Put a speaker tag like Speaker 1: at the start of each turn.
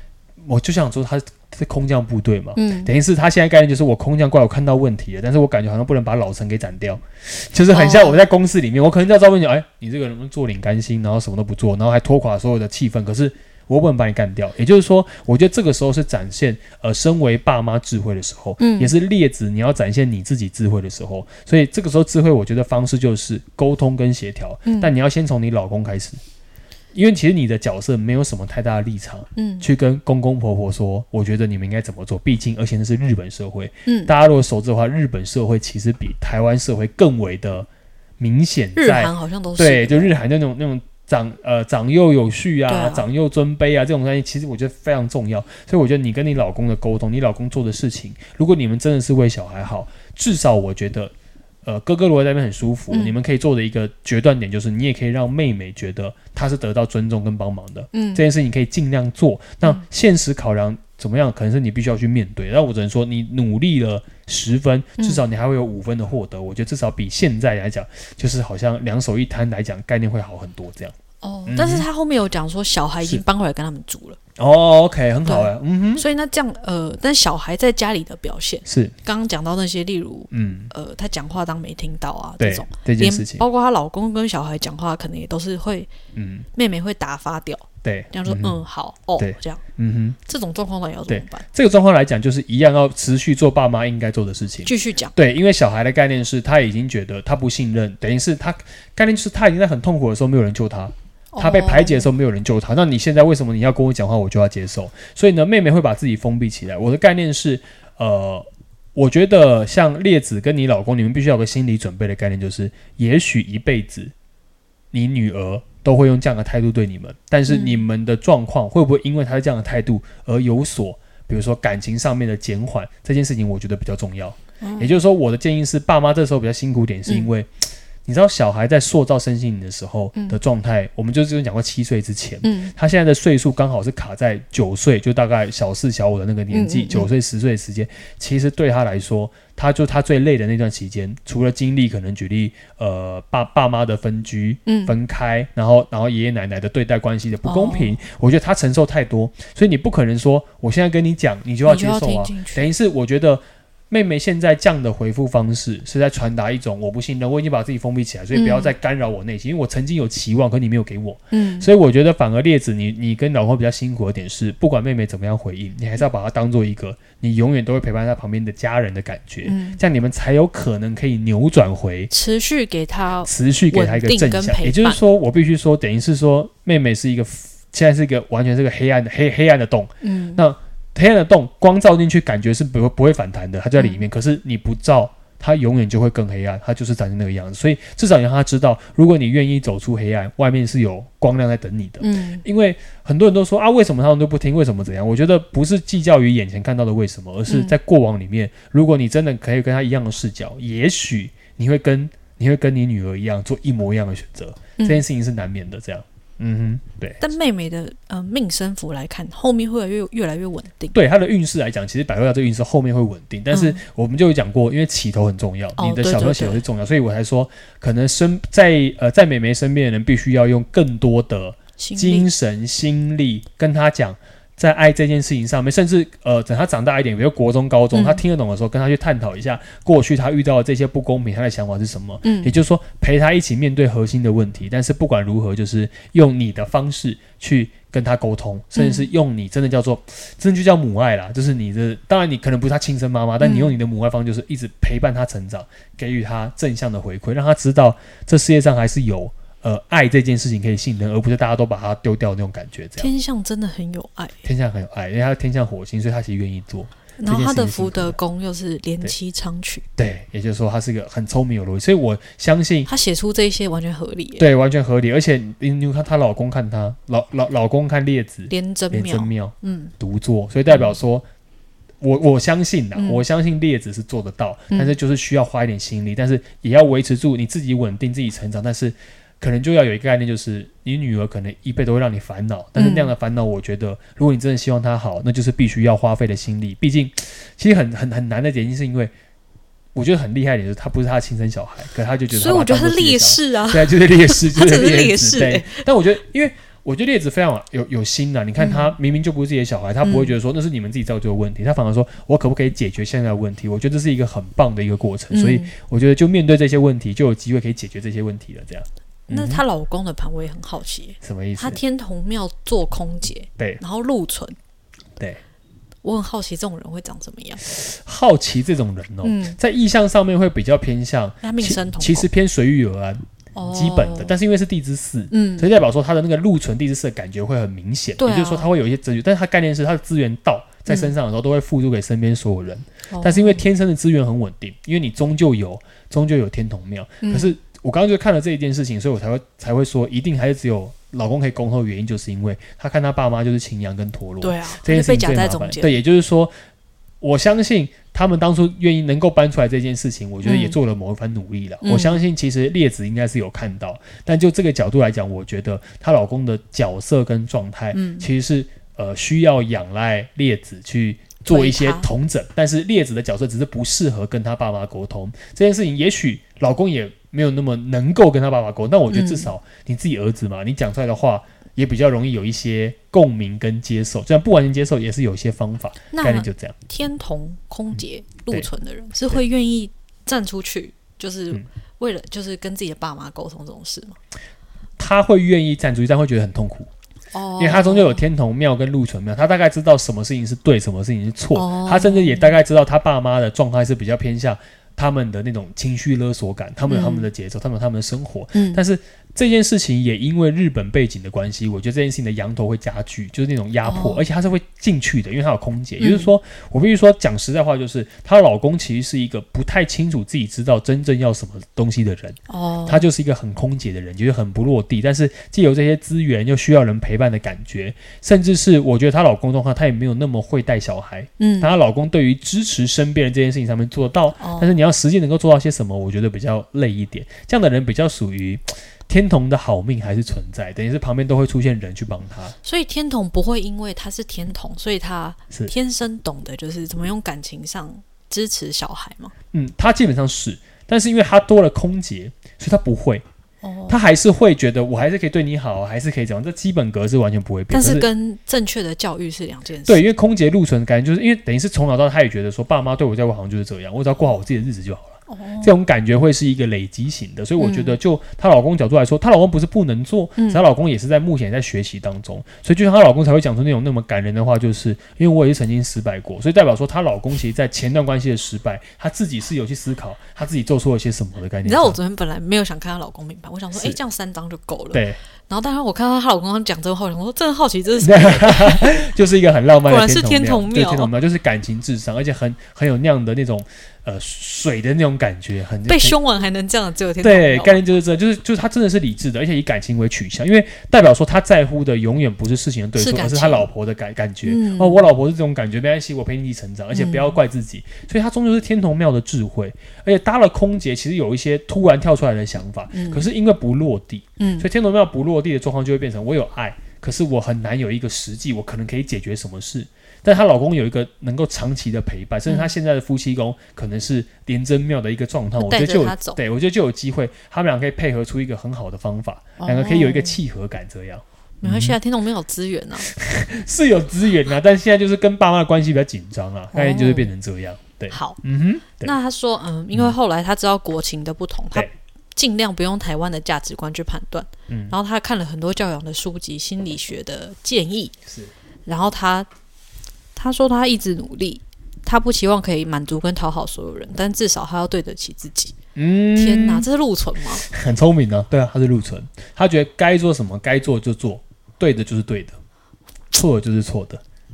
Speaker 1: 我就想说他是空降部队嘛。
Speaker 2: 嗯，
Speaker 1: 等于是他现在概念就是我空降过来，我看到问题了，但是我感觉好像不能把老陈给斩掉，就是很像
Speaker 2: 哦
Speaker 1: 我在公司里面，我可能在照面讲，哎，你这个人坐领干心，然后什么都不做，然后还拖垮所有的气氛，可是我不能把你干掉。也就是说，我觉得这个时候是展现呃，身为爸妈智慧的时候，
Speaker 2: 嗯
Speaker 1: 也是列子你要展现你自己智慧的时候。所以这个时候智慧，我觉得方式就是沟通跟协调，
Speaker 2: 嗯
Speaker 1: 但你要先从你老公开始，因为其实你的角色没有什么太大的立场。
Speaker 2: 嗯
Speaker 1: 去跟公公婆婆说，我觉得你们应该怎么做。毕竟，而且那是日本社会，
Speaker 2: 嗯，
Speaker 1: 大家如果熟知的话，日本社会其实比台湾社会更为的明显
Speaker 2: 日
Speaker 1: 在，
Speaker 2: 韩好像都是
Speaker 1: 对，就日韩就那种那种长呃长幼有序啊，
Speaker 2: 对啊
Speaker 1: 长幼尊卑啊这种东西，其实我觉得非常重要。所以我觉得你跟你老公的沟通，你老公做的事情，如果你们真的是为小孩好，至少我觉得呃哥哥如果在那边很舒服，
Speaker 2: 嗯
Speaker 1: 你们可以做的一个决断点就是，你也可以让妹妹觉得她是得到尊重跟帮忙的。
Speaker 2: 嗯
Speaker 1: 这件事情可以尽量做。那现实考量怎么样，可能是你必须要去面对。但我只能说，你努力了十分，
Speaker 2: 嗯
Speaker 1: 至少你还会有五分的获得。我觉得至少比现在来讲，就是好像两手一摊来讲，概念会好很多这样。
Speaker 2: 哦
Speaker 1: 嗯，
Speaker 2: 但是他后面有讲说小孩已经
Speaker 1: 是
Speaker 2: 搬回来跟他们住了，
Speaker 1: 哦，OK，很好哎，嗯哼，
Speaker 2: 所以那这样呃，但小孩在家里的表现，
Speaker 1: 是，
Speaker 2: 刚刚讲到那些，例如
Speaker 1: 嗯，
Speaker 2: 呃，他讲话当没听到啊这
Speaker 1: 对
Speaker 2: 种，
Speaker 1: 这件
Speaker 2: 连
Speaker 1: 事情，
Speaker 2: 包括她老公跟小孩讲话，可能也都是会
Speaker 1: 嗯，
Speaker 2: 妹妹会打发掉，
Speaker 1: 对，
Speaker 2: 这样说
Speaker 1: 嗯哼
Speaker 2: 嗯好哦
Speaker 1: 对
Speaker 2: 这样，
Speaker 1: 嗯哼，
Speaker 2: 这种状况到底要怎么办？
Speaker 1: 这个状况来讲，就是一样要持续做爸妈应该做的事情。
Speaker 2: 继续讲，
Speaker 1: 对，因为小孩的概念是他已经觉得他不信任，等于是他概念就是他已经在很痛苦的时候没有人救他，他被排解的
Speaker 2: 哦
Speaker 1: 时候没有人救他，那你现在为什么你要跟我讲话，我就要接受？所以呢，妹妹会把自己封闭起来。我的概念是，呃，我觉得像列子跟你老公，你们必须要有个心理准备的概念，就是也许一辈子你女儿都会用这样的态度对你们，但是
Speaker 2: 嗯
Speaker 1: 你们的状况会不会因为她这样的态度而有所？比如说感情上面的减缓这件事情，我觉得比较重要。
Speaker 2: 嗯
Speaker 1: 也就是说，我的建议是，爸妈这时候比较辛苦点，是因为、你知道小孩在塑造身心灵的时候
Speaker 2: 嗯
Speaker 1: 的状态，我们就之前讲过七岁之前。
Speaker 2: 嗯
Speaker 1: 他现在的岁数刚好是卡在九岁，就大概小四、小五的那个年
Speaker 2: 嗯嗯
Speaker 1: 纪，
Speaker 2: 嗯
Speaker 1: 九岁、十岁的时间，其实对他来说，他就他最累的那段期间，除了经历可能举例，呃，爸爸妈的分居、
Speaker 2: 嗯
Speaker 1: 分开，然后然后爷爷奶奶的对待关系的不公
Speaker 2: 哦
Speaker 1: 平，我觉得他承受太多，所以你不可能说我现在跟你讲，你就要
Speaker 2: 你
Speaker 1: 接
Speaker 2: 就要
Speaker 1: 受
Speaker 2: 听
Speaker 1: 啊。
Speaker 2: 进去，
Speaker 1: 等于是我觉得妹妹现在这样的回复方式是在传达一种我不信任，我已经把自己封闭起来，所以不要再干扰我内心，因为我曾经有期望，可你没有给我。
Speaker 2: 嗯，
Speaker 1: 所以我觉得反而列子你，你跟老公比较辛苦的点是，不管妹妹怎么样回应，你还是要把她当做一个你永远都会陪伴她旁边的家人的感觉，
Speaker 2: 嗯
Speaker 1: 这样你们才有可能可以扭转回。
Speaker 2: 持续给他
Speaker 1: 持续给她一个
Speaker 2: 稳定
Speaker 1: 正
Speaker 2: 跟陪
Speaker 1: 向，
Speaker 2: 伴
Speaker 1: 也就是说，我必须说，等于是说，妹妹是一个现在是一个完全是个黑暗的黑黑暗的洞，
Speaker 2: 嗯
Speaker 1: 那黑暗的洞光照进去，感觉是不会不会反弹的，它就在里面。可是你不照，它永远就会更黑暗，它就是长成那个样子。所以至少你让他知道，如果你愿意走出黑暗，外面是有光亮在等你的。
Speaker 2: 嗯
Speaker 1: 因为很多人都说啊，为什么他们都不听？为什么怎样？我觉得不是计较于眼前看到的为什么，而是在过往里面，如果你真的可以跟他一样的视角，也许你会跟你会跟你女儿一样做一模一样的选择。这件
Speaker 2: 嗯，
Speaker 1: 事情是难免的，这样。嗯哼，对。
Speaker 2: 但妹妹的呃命生符来看，后面会越越来越稳定，
Speaker 1: 对它的运势来讲，其实百会药这个运势后面会稳定，但是
Speaker 2: 嗯
Speaker 1: 我们就有讲过，因为起头很重要，
Speaker 2: 哦
Speaker 1: 你的
Speaker 2: 对
Speaker 1: 小时候
Speaker 2: 对
Speaker 1: 起头
Speaker 2: 对
Speaker 1: 是重要，所以我才说，可能身在呃在美眉身边的人必须要用更多的
Speaker 2: 心力
Speaker 1: 精神心力跟她讲。在爱这件事情上面，甚至呃，等她长大一点，比如国中、高中，
Speaker 2: 嗯
Speaker 1: 她听得懂的时候，跟她去探讨一下过去她遇到的这些不公平，她的想法是什么。
Speaker 2: 嗯
Speaker 1: 也就是说，陪她一起面对核心的问题。但是不管如何，就是用你的方式去跟她沟通，
Speaker 2: 嗯
Speaker 1: 甚至是用你真的叫做真的就叫母爱啦，就是你的，当然你可能不是他亲生妈妈，
Speaker 2: 嗯
Speaker 1: 但你用你的母爱方，就是一直陪伴他成长，给予他正向的回馈，让他知道这世界上还是有呃爱这件事情可以信任，而不是大家都把它丢掉的那种感觉。这样
Speaker 2: 天象真的很有爱，
Speaker 1: 天象很有爱，因为他天象火星，所以他其实愿意做。
Speaker 2: 然后他
Speaker 1: 这件事情
Speaker 2: 的
Speaker 1: 是
Speaker 2: 福
Speaker 1: 真
Speaker 2: 德
Speaker 1: 的
Speaker 2: 宫又是连七昌曲，
Speaker 1: 对，也就是说他是一个很聪明有逻辑，所以我相信
Speaker 2: 他写出这些完全合理耶，
Speaker 1: 对完全合理。而且你你看她老公看她老老老公看列子，
Speaker 2: 连真
Speaker 1: 连
Speaker 2: 妙
Speaker 1: 真，妙，
Speaker 2: 嗯
Speaker 1: 独做，所以代表说，我我相信呐、
Speaker 2: 嗯
Speaker 1: 我相信列子是做得到，
Speaker 2: 嗯
Speaker 1: 但是就是需要花一点心力，但是也要维持住你自己稳定、自己成长，但是可能就要有一个概念，就是你女儿可能一辈都会让你烦恼，但是那样
Speaker 2: 嗯
Speaker 1: 的烦恼，我觉得如果你真的希望她好，那就是必须要花费的心力。毕竟，其实很很很难的原因是因为。我觉得很厉害一点，就是她不是她的亲生小孩，可她就觉得
Speaker 2: 所
Speaker 1: 她把她当作自己的小
Speaker 2: 以
Speaker 1: 孩，
Speaker 2: 我觉得他是劣势啊，
Speaker 1: 对啊，就是劣 势，
Speaker 2: 他
Speaker 1: 就
Speaker 2: 只是
Speaker 1: 劣
Speaker 2: 劣
Speaker 1: 势。
Speaker 2: 势
Speaker 1: 对
Speaker 2: 欸，
Speaker 1: 但我觉得，因为我觉得劣子非常有有心啊呐、你看
Speaker 2: 嗯
Speaker 1: 他明明就不是自己的小孩，他不
Speaker 2: 嗯
Speaker 1: 会觉得说那是你们自己造就的问题，他反而说我可不可以解决现在的问题？我觉得这是一个很棒的一个过程，所以
Speaker 2: 嗯
Speaker 1: 我觉得就面对这些问题，就有机会可以解决这些问题了。这样，
Speaker 2: 那
Speaker 1: 嗯
Speaker 2: 她老公的盘我也很好奇耶，
Speaker 1: 什么意思
Speaker 2: 她？天童庙做空姐，
Speaker 1: 对
Speaker 2: 然后陆存，
Speaker 1: 对，
Speaker 2: 我很好奇这种人会长怎么样，
Speaker 1: 好奇这种人哦，
Speaker 2: 嗯，
Speaker 1: 在意向上面会比较偏向，
Speaker 2: 他命生同
Speaker 1: 其实偏随遇而安，
Speaker 2: 哦
Speaker 1: 基本的，但是因为是地之四，
Speaker 2: 嗯
Speaker 1: 所以代表说它的那个禄存地之色的感觉会很明显，
Speaker 2: 对啊
Speaker 1: 也就是说它会有一些资源，但是它概念是它的资源到在身上的时候都会付诸给身边所有人，
Speaker 2: 哦
Speaker 1: 但是因为天生的资源很稳定，因为你终究有终究有天同庙，
Speaker 2: 嗯
Speaker 1: 可是我刚刚就看了这一件事情，所以我才会才会说一定还是只有老公可以沟通的原因，就是因为他看他爸妈就是秦阳跟陀螺，
Speaker 2: 对啊，
Speaker 1: 这
Speaker 2: 她就
Speaker 1: 件事
Speaker 2: 被
Speaker 1: 情
Speaker 2: 夹
Speaker 1: 最
Speaker 2: 在
Speaker 1: 麻
Speaker 2: 中
Speaker 1: 烦。
Speaker 2: 间，
Speaker 1: 对，也就是说，我相信他们当初愿意能够搬出来这件事情，我觉得也
Speaker 2: 嗯
Speaker 1: 做了某一番努力了。
Speaker 2: 嗯
Speaker 1: 我相信其实列子应该是有看到，但就这个角度来讲，我觉得她老公的角色跟状态
Speaker 2: 嗯
Speaker 1: 其实是呃需要仰赖列子去。做一些
Speaker 2: 推她
Speaker 1: 同整，但是列子的角色只是不适合跟她爸妈沟通这件事情，也许老公也没有那么能够跟他爸爸沟通，但我觉得至
Speaker 2: 嗯
Speaker 1: 少你自己儿子嘛，你讲出来的话也比较容易有一些共鸣跟接受，虽然不完全接受，也是有一些方法。概
Speaker 2: 那
Speaker 1: 念就这样，
Speaker 2: 天童空姐陆
Speaker 1: 对
Speaker 2: 存的人是会愿意站出去，就是
Speaker 1: 嗯
Speaker 2: 为了就是跟自己的爸妈沟通这种事吗？
Speaker 1: 他会愿意站出去，但会觉得很痛苦，
Speaker 2: 哦
Speaker 1: 因为他终究有天童庙跟陆存庙，他大概知道什么事情是对，什么事情是错，
Speaker 2: 哦
Speaker 1: 他甚至也大概知道他爸妈的状态是比较偏向他们的那种情绪勒索感，他们有他们的节奏，他们有他们的生活，
Speaker 2: 嗯
Speaker 1: 但是这件事情也因为日本背景的关系，我觉得这件事情的羊头会加剧，就是那种压迫，
Speaker 2: 哦
Speaker 1: 而且它是会进去的，因为它有空姐。
Speaker 2: 嗯
Speaker 1: 也就是说，我必须说讲实在话，就是她老公其实是一个不太清楚自己知道真正要什么东西的人，
Speaker 2: 哦，
Speaker 1: 他就是一个很空姐的人，就是很不落地，但是借由这些资源又需要人陪伴的感觉，甚至是我觉得她老公的话，她也没有那么会带小孩，
Speaker 2: 嗯
Speaker 1: 但她老公对于支持身边人这件事情上面做到，
Speaker 2: 哦
Speaker 1: 但是你要实际能够做到些什么，我觉得比较累一点。这样的人比较属于天童的好命还是存在，等于是旁边都会出现人去帮他。
Speaker 2: 所以天童不会因为他是天童，所以他
Speaker 1: 是
Speaker 2: 天生懂得就是怎么用感情上支持小孩嘛。
Speaker 1: 嗯，他基本上是，但是因为他多了空姐，所以他不会，
Speaker 2: 哦，
Speaker 1: 他还是会觉得我还是可以对你好，还是可以怎样，这基本格是完全不会变。
Speaker 2: 但
Speaker 1: 可
Speaker 2: 是
Speaker 1: 是
Speaker 2: 跟正确的教育是两件事。
Speaker 1: 对，因为空姐陆存感觉就是因为等于是从小到大，他也觉得说爸妈对我在我好像就是这样，我只要过好我自己的日子就好了。
Speaker 2: 哦，
Speaker 1: 这种感觉会是一个累积型的，所以我觉得就她老公角度来说，她老公不是不能做，
Speaker 2: 嗯
Speaker 1: 她老公也是在目前在学习当中，所以就像她老公才会讲出那种那么感人的话，就是因为我也是曾经失败过，所以代表说她老公其实在前段关系的失败，她自己是有去思考她自己做错了些什么的概
Speaker 2: 你
Speaker 1: 念上。
Speaker 2: 知道我昨天本来没有想看她老公名牌，我想说，
Speaker 1: 是
Speaker 2: 哎、这样三张就够了。
Speaker 1: 对，
Speaker 2: 然后，但是我看到她老公讲这个话，我想说，真的好奇这是
Speaker 1: 就是一个很浪漫的，
Speaker 2: 果然是天
Speaker 1: 童
Speaker 2: 童
Speaker 1: 对
Speaker 2: 庙
Speaker 1: 天童庙就是感情至上，而且很很有那样的那种呃水的那种感觉，很
Speaker 2: 被
Speaker 1: 很
Speaker 2: 凶完还能这样，只有天
Speaker 1: 对，
Speaker 2: 童庙
Speaker 1: 概念就是这，就是就是他真的是理智的，而且以感情为取向，因为代表说他在乎的永远不是事情的对
Speaker 2: 是
Speaker 1: 错，
Speaker 2: 感
Speaker 1: 而是
Speaker 2: 情
Speaker 1: 他老婆的感感觉。
Speaker 2: 嗯
Speaker 1: 哦，我老婆是这种感觉，没关系，我陪你一起成长，而且不要怪自己。所以他终究是天童庙的智慧，而且搭了空姐，其实有一些突然跳出来的想法，
Speaker 2: 嗯
Speaker 1: 可是因为不落地，
Speaker 2: 嗯
Speaker 1: 所以天童庙不落地的状况就会变成我有爱，可是我很难有一个实际，我可能可以解决什么事。但她老公有一个能够长期的陪伴，甚
Speaker 2: 嗯
Speaker 1: 至她现在的夫妻宫可能是廉贞庙的一个状态，我觉得
Speaker 2: 带着
Speaker 1: 就有
Speaker 2: 她走
Speaker 1: 对我觉得就有机会，他们俩可以配合出一个很好的方法，
Speaker 2: 哦
Speaker 1: 两个可以有一个契合感，这样
Speaker 2: 没关系
Speaker 1: 嗯
Speaker 2: 啊，天童庙有资源啊。
Speaker 1: 是有资源啊，但现在就是跟爸妈的关系比较紧张啊，概念就是变成这样，对，
Speaker 2: 哦好，
Speaker 1: 嗯哼，对
Speaker 2: 那他说，嗯，因为后来他知道国情的不同，他
Speaker 1: 对
Speaker 2: 尽量不用台湾的价值观去判断。
Speaker 1: 嗯
Speaker 2: 然后他看了很多教养的书籍、心理学的建议，
Speaker 1: 是
Speaker 2: 然后他他说他一直努力，他不期望可以满足跟讨好所有人，但至少他要对得起自己。
Speaker 1: 嗯，
Speaker 2: 天哪，这是陆存吗？
Speaker 1: 很聪明啊，对啊，他是陆纯，他觉得该做什么该做就做，对的就是对的，错的就是错的，